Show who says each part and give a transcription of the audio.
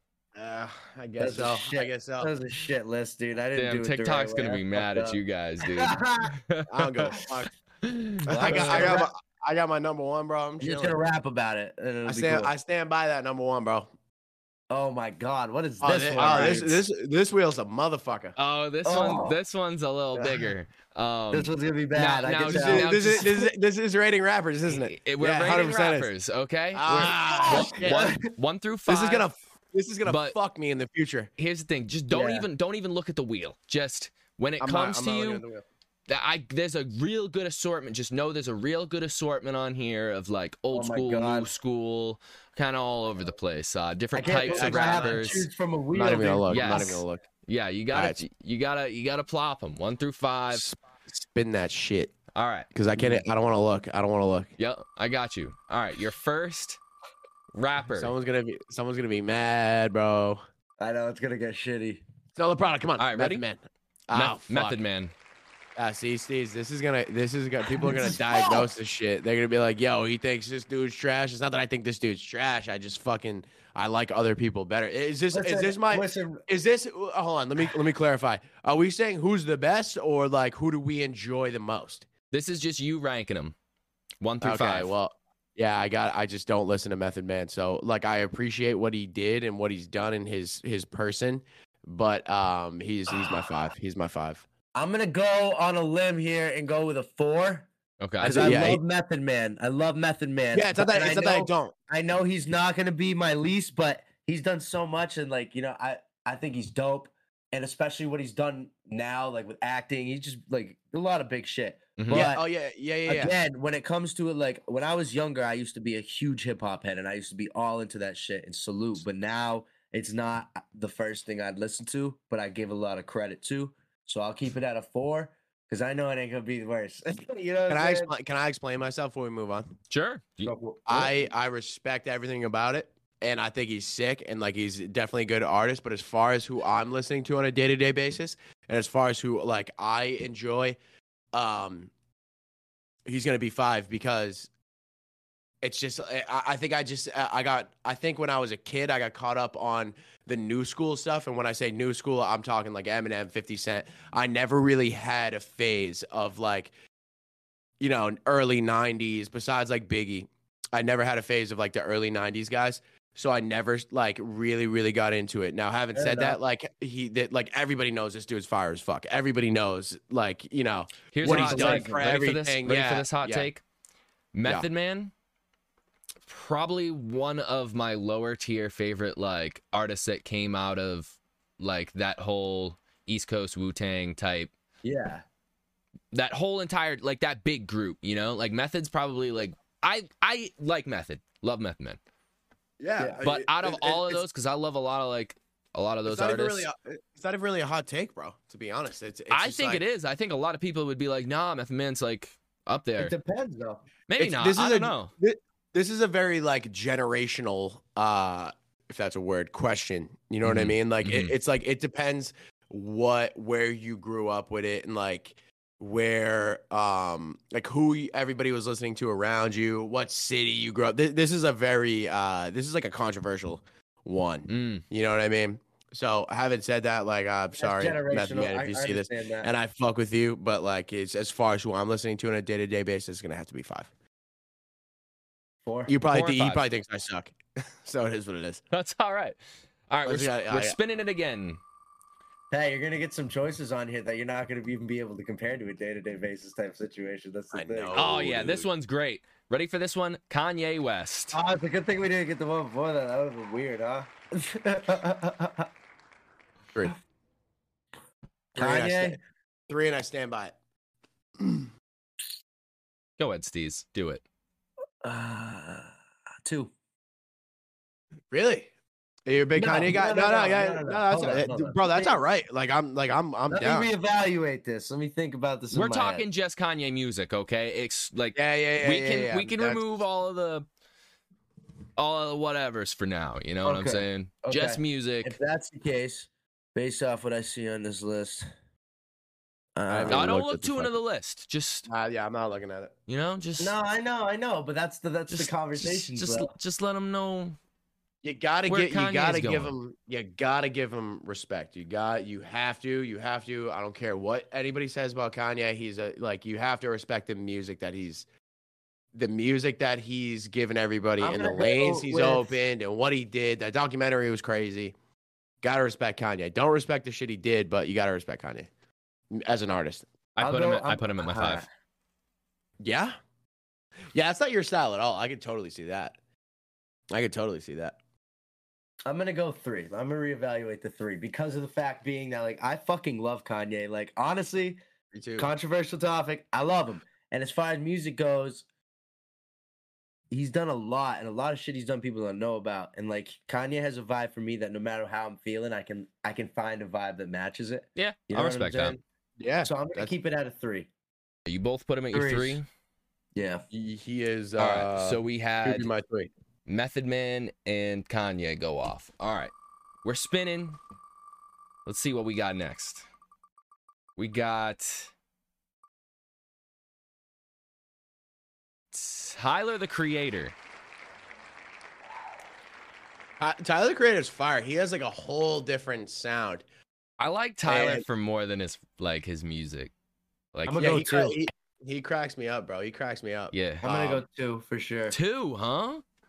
Speaker 1: Uh, I
Speaker 2: guess
Speaker 1: guess
Speaker 2: so.
Speaker 1: so.
Speaker 2: shit.
Speaker 1: I guess
Speaker 2: that
Speaker 1: so.
Speaker 2: was a shit list, dude. I didn't
Speaker 3: Damn,
Speaker 2: do it. the
Speaker 3: TikTok's
Speaker 2: right
Speaker 3: gonna
Speaker 2: way.
Speaker 3: be
Speaker 2: I
Speaker 3: mad
Speaker 2: fucked
Speaker 3: at you guys, dude.
Speaker 2: up.
Speaker 1: I don't give a fuck. I
Speaker 3: I
Speaker 1: got.
Speaker 2: just
Speaker 1: I
Speaker 2: gonna
Speaker 1: got. My,
Speaker 2: wrap-
Speaker 1: I got my number one, bro. I'm
Speaker 2: I'm just
Speaker 1: chilling.
Speaker 2: gonna rap about it. And it'll
Speaker 1: I
Speaker 2: be
Speaker 1: stand.
Speaker 2: cool.
Speaker 1: I stand by that number one, bro.
Speaker 2: Oh my god, what is
Speaker 1: Oh,
Speaker 2: this
Speaker 1: thi-
Speaker 2: one?
Speaker 1: oh, this,
Speaker 2: right?
Speaker 1: this, this wheel's a motherfucker.
Speaker 3: Oh, this
Speaker 2: Oh.
Speaker 3: one, this one's a little bigger. Um,
Speaker 2: This one's gonna be bad. I
Speaker 3: now
Speaker 2: can
Speaker 3: just-
Speaker 1: This
Speaker 2: tell.
Speaker 1: is,
Speaker 3: now
Speaker 1: this, is,
Speaker 3: just-
Speaker 1: this, is, this is rating rappers, isn't it?
Speaker 3: it- it- we're
Speaker 1: Yeah,
Speaker 3: rating
Speaker 1: 100% is.
Speaker 3: rappers, okay? We're-
Speaker 1: Ah,
Speaker 3: one,
Speaker 1: shit.
Speaker 3: one, one through five.
Speaker 1: This is gonna this is gonna
Speaker 3: but-
Speaker 1: fuck me in the future.
Speaker 3: Here's the thing: just don't
Speaker 2: Yeah.
Speaker 3: even don't even look at the wheel. Just when it
Speaker 1: I'm not-
Speaker 3: comes
Speaker 1: I'm
Speaker 3: to
Speaker 1: not looking
Speaker 3: you,
Speaker 1: at the wheel.
Speaker 3: that I there's a real good assortment. Just know there's a real good assortment on here of like old
Speaker 2: Oh my
Speaker 3: school, new
Speaker 2: God.
Speaker 3: school, kind of all over the place. Uh,
Speaker 2: I
Speaker 3: different
Speaker 2: can't
Speaker 3: types
Speaker 2: believe
Speaker 3: of
Speaker 2: I have to
Speaker 3: rappers.
Speaker 2: choose from a
Speaker 1: I'm
Speaker 2: wheel.
Speaker 1: not even gonna
Speaker 2: dude.
Speaker 1: look. I'm not
Speaker 3: Yes.
Speaker 1: even gonna look.
Speaker 3: Yeah, you gotta
Speaker 1: Alright.
Speaker 3: you gotta you gotta plop them one through five.
Speaker 1: S- Spin that shit,
Speaker 3: All right.
Speaker 1: cause I can't. I don't want to look. I don't want to look.
Speaker 3: Yep, I got you. All right, your first rapper.
Speaker 1: Someone's gonna be. Someone's gonna be mad, bro.
Speaker 2: I know it's gonna get shitty.
Speaker 1: Sell the product. Come on.
Speaker 3: All right,
Speaker 1: Method
Speaker 3: ready?
Speaker 1: Man. Oh,
Speaker 3: Meth-
Speaker 1: fuck.
Speaker 3: Method Man.
Speaker 1: Ah, see, Steve, this is gonna, this is gonna, people are
Speaker 2: This
Speaker 1: gonna
Speaker 2: is
Speaker 1: diagnose this shit. They're gonna be like, "Yo, he thinks this dude's trash." It's not that I think this dude's trash. I just fucking, I like other people better. Is this, is
Speaker 2: Listen-
Speaker 1: this my,
Speaker 2: listen?
Speaker 1: is this? uh, Hold on, let me, let me clarify. Are we saying who's the best or like who do we enjoy the most?
Speaker 3: This is just you ranking them, one through
Speaker 1: okay,
Speaker 3: five.
Speaker 1: well, yeah, I got, I just don't listen to Method Man, so like I appreciate what he did and what he's done in his his person, but um, he's he's my five. He's my five.
Speaker 2: I'm gonna go on a limb here and go with a four.
Speaker 3: okay.
Speaker 2: Because
Speaker 1: I
Speaker 2: I,
Speaker 1: think- yeah,
Speaker 2: love
Speaker 1: he-
Speaker 2: Method Man. I love Method Man.
Speaker 1: Yeah, it's not that,
Speaker 2: And
Speaker 1: it's
Speaker 2: I
Speaker 1: not that I
Speaker 2: know-
Speaker 1: don't.
Speaker 2: I know he's not gonna be my least, but he's done so much, and like you know, I I think he's dope, and especially what he's done now, like with acting, he's just like a lot of big shit.
Speaker 3: Mhm.
Speaker 2: But
Speaker 1: Yeah. Oh yeah. Yeah. Yeah. Yeah.
Speaker 2: again, when it comes to it, like when I was younger, I used to be a huge hip hop head, and I used to be all into that shit and salute. But now it's not uh, the first thing I'd listen to, but I give a lot of credit to. So I'll keep it at a four because I know it ain't gonna be the worst. you know, what
Speaker 1: Can
Speaker 2: I'm
Speaker 1: I
Speaker 2: saying?
Speaker 1: explain? Can I explain myself before we move on?
Speaker 3: sure. You-
Speaker 2: Go for it.
Speaker 1: I I respect everything about it, and I think he's sick, and like he's definitely a good artist. But as far as who I'm listening to on a day to day basis, and as far as who like I enjoy, um, he's gonna be five because it's just I, I I think I just I I got I think when I was a kid I got caught up on the new school stuff, and when I say new school, I'm talking like Eminem, Fifty Cent. I never really had a phase of like. You know, early '90s. Besides, like Biggie, I never had a phase of like the early '90s guys, so I never like really, really got into it. Now, having
Speaker 2: Fair
Speaker 1: said
Speaker 2: enough.
Speaker 1: that, like he, that like everybody knows this dude's fire as fuck. Everybody knows, like you know,
Speaker 3: Here's
Speaker 1: What
Speaker 3: a
Speaker 1: he's
Speaker 3: hot
Speaker 1: done
Speaker 3: take.
Speaker 1: for
Speaker 3: Ready for this?
Speaker 1: everything,
Speaker 3: Ready for
Speaker 1: yeah,
Speaker 3: this hot
Speaker 1: yeah.
Speaker 3: take? Method Man, probably one of my lower tier favorite like artists that came out of like that whole East Coast Wu Tang type
Speaker 2: yeah,
Speaker 3: that whole entire like that big group, you know? Like Method's probably like I I like Method. Love Method Man.
Speaker 4: Yeah,
Speaker 2: Yeah.
Speaker 3: But
Speaker 4: it-
Speaker 3: out of
Speaker 4: it-
Speaker 3: all of
Speaker 4: it's-
Speaker 3: those cuz I love a lot of like a lot of those
Speaker 1: it's not even
Speaker 3: artists.
Speaker 1: really a- it's not even really a hot take, bro. To be honest, it's. it's
Speaker 3: I
Speaker 1: just,
Speaker 3: think
Speaker 1: like-
Speaker 3: it is. I think a lot of people would be like, "Nah, Method Man's like up there."
Speaker 2: it depends though.
Speaker 3: Maybe
Speaker 1: it's-
Speaker 3: not.
Speaker 1: this
Speaker 3: I
Speaker 1: is
Speaker 3: don't
Speaker 1: a-
Speaker 3: know.
Speaker 1: This is a very like generational, uh, if that's a word, question. You know
Speaker 2: Mm-hmm.
Speaker 1: what I
Speaker 3: Mhm.
Speaker 1: mean? Like
Speaker 3: Mhm.
Speaker 1: it, it's like it depends what where you grew up with it and like where um like who y- everybody was listening to around you, what city you grew up. This, this is a very uh this is like a controversial one.
Speaker 3: Mm.
Speaker 1: You know what I mean? So having said that, like I'm
Speaker 2: That's
Speaker 1: sorry, Method
Speaker 2: generational.
Speaker 1: Man,
Speaker 2: I-
Speaker 1: if you
Speaker 2: I
Speaker 1: see this.
Speaker 2: understand that.
Speaker 1: and I fuck with you, but like it's as far as who I'm listening to on a day to day basis, it's gonna have to be five.
Speaker 2: Four.
Speaker 1: You probably
Speaker 3: Four or
Speaker 1: think you
Speaker 3: five.
Speaker 1: probably thinks I suck, so it is what it is.
Speaker 3: That's all right. All right,
Speaker 1: I
Speaker 3: we're,
Speaker 1: just got-
Speaker 3: we're
Speaker 1: I-
Speaker 3: spinning it again.
Speaker 2: Hey, you're gonna get some choices on here that you're not gonna be- even be able to compare to a day-to-day basis type situation. That's the
Speaker 1: I
Speaker 2: thing.
Speaker 1: know.
Speaker 3: Oh, yeah, this
Speaker 1: dude.
Speaker 3: one's great. Ready for this one? Kanye West.
Speaker 2: Oh, it's a good thing we didn't get the one before that. That would have been weird, huh?
Speaker 1: Three. Three and I
Speaker 2: Kanye.
Speaker 1: stand- three, and I stand by it.
Speaker 3: Go ahead, Steez. Do it.
Speaker 2: Uh, two.
Speaker 1: Really? You're a big
Speaker 2: No,
Speaker 1: Kanye guy?
Speaker 2: no, no, no,
Speaker 1: yeah,
Speaker 2: no, no, no.
Speaker 1: that's
Speaker 2: Hold on,
Speaker 1: uh,
Speaker 2: hold on.
Speaker 1: bro. That's all right. Like I'm, like I'm, I'm
Speaker 2: Let
Speaker 1: down.
Speaker 2: me reevaluate this. Let me think about this. in
Speaker 3: We're
Speaker 2: my
Speaker 3: talking
Speaker 2: head.
Speaker 3: just Kanye music, okay? It's like
Speaker 1: yeah, yeah, yeah.
Speaker 3: we
Speaker 1: yeah,
Speaker 3: can
Speaker 1: yeah,
Speaker 3: we can
Speaker 1: that's-
Speaker 3: remove all of the all of the whatevers for now. You know what I'm
Speaker 2: Okay,
Speaker 3: saying? Just
Speaker 2: okay.
Speaker 3: music.
Speaker 2: If that's the case, based off what I see on this list,
Speaker 1: I
Speaker 2: uh,
Speaker 1: haven't
Speaker 3: I don't
Speaker 1: looked at
Speaker 3: look
Speaker 1: the
Speaker 3: too into
Speaker 1: fucking-
Speaker 3: the list. Just
Speaker 1: Uh, yeah, I'm not looking at it.
Speaker 3: you know, just
Speaker 2: no, I know, I know, but that's the that's
Speaker 3: just
Speaker 2: the conversation.
Speaker 3: Just
Speaker 2: bro.
Speaker 3: just, just let them know.
Speaker 1: You gotta
Speaker 3: Where
Speaker 1: get, you
Speaker 3: Kanye's
Speaker 1: gotta give
Speaker 3: going.
Speaker 1: him, you gotta give him respect. You got, you have to, you have to. I don't care what anybody says about Kanye. He's a like, you have to respect the music that he's the music that he's given everybody
Speaker 2: I'm
Speaker 1: and the
Speaker 2: gonna go
Speaker 1: lanes he's
Speaker 2: with-
Speaker 1: opened and what he did. That documentary was crazy. Gotta respect Kanye. Don't respect the shit he did, but you gotta respect Kanye as an artist.
Speaker 3: I
Speaker 2: I'll
Speaker 3: put him.
Speaker 2: go-
Speaker 3: At, I
Speaker 2: I'm-
Speaker 3: put him at my
Speaker 2: all right.
Speaker 3: five.
Speaker 1: Yeah. Yeah, that's not your style at all. I could totally see that. I could totally see that.
Speaker 2: I'm gonna go three. I'm gonna reevaluate the three because of the fact being that like I fucking love Kanye. Like honestly,
Speaker 1: Me too.
Speaker 2: controversial topic. I love him. And as far as music goes, he's done a lot and a lot of shit he's done people don't know about. And like Kanye has a vibe for me that no matter how I'm feeling, I can I can find a vibe that matches it.
Speaker 3: Yeah,
Speaker 2: You
Speaker 3: I
Speaker 2: know what I'm
Speaker 3: respect that.
Speaker 2: saying?
Speaker 1: yeah.
Speaker 2: So I'm gonna
Speaker 1: that's-
Speaker 2: keep it at a three.
Speaker 3: You both put him at your
Speaker 2: Threes.
Speaker 3: three.
Speaker 2: Yeah.
Speaker 1: He, he is uh
Speaker 3: All right. So
Speaker 1: so
Speaker 3: we
Speaker 1: he would
Speaker 3: had
Speaker 1: be my three.
Speaker 3: Method Man and Kanye go off. All right. We're spinning. Let's see what we got next. We got Tyler the Creator.
Speaker 1: Ty- Tyler the Creator's fire. He has like a whole different sound.
Speaker 3: I like Tyler
Speaker 1: Man.
Speaker 3: for more than his like his music. Like
Speaker 2: I'm gonna
Speaker 1: yeah,
Speaker 2: go
Speaker 1: he, cra-
Speaker 2: two.
Speaker 1: he, he cracks me up, bro. He cracks me up.
Speaker 3: yeah.
Speaker 2: I'm gonna
Speaker 1: Um,
Speaker 2: go two for sure.
Speaker 3: Two, huh?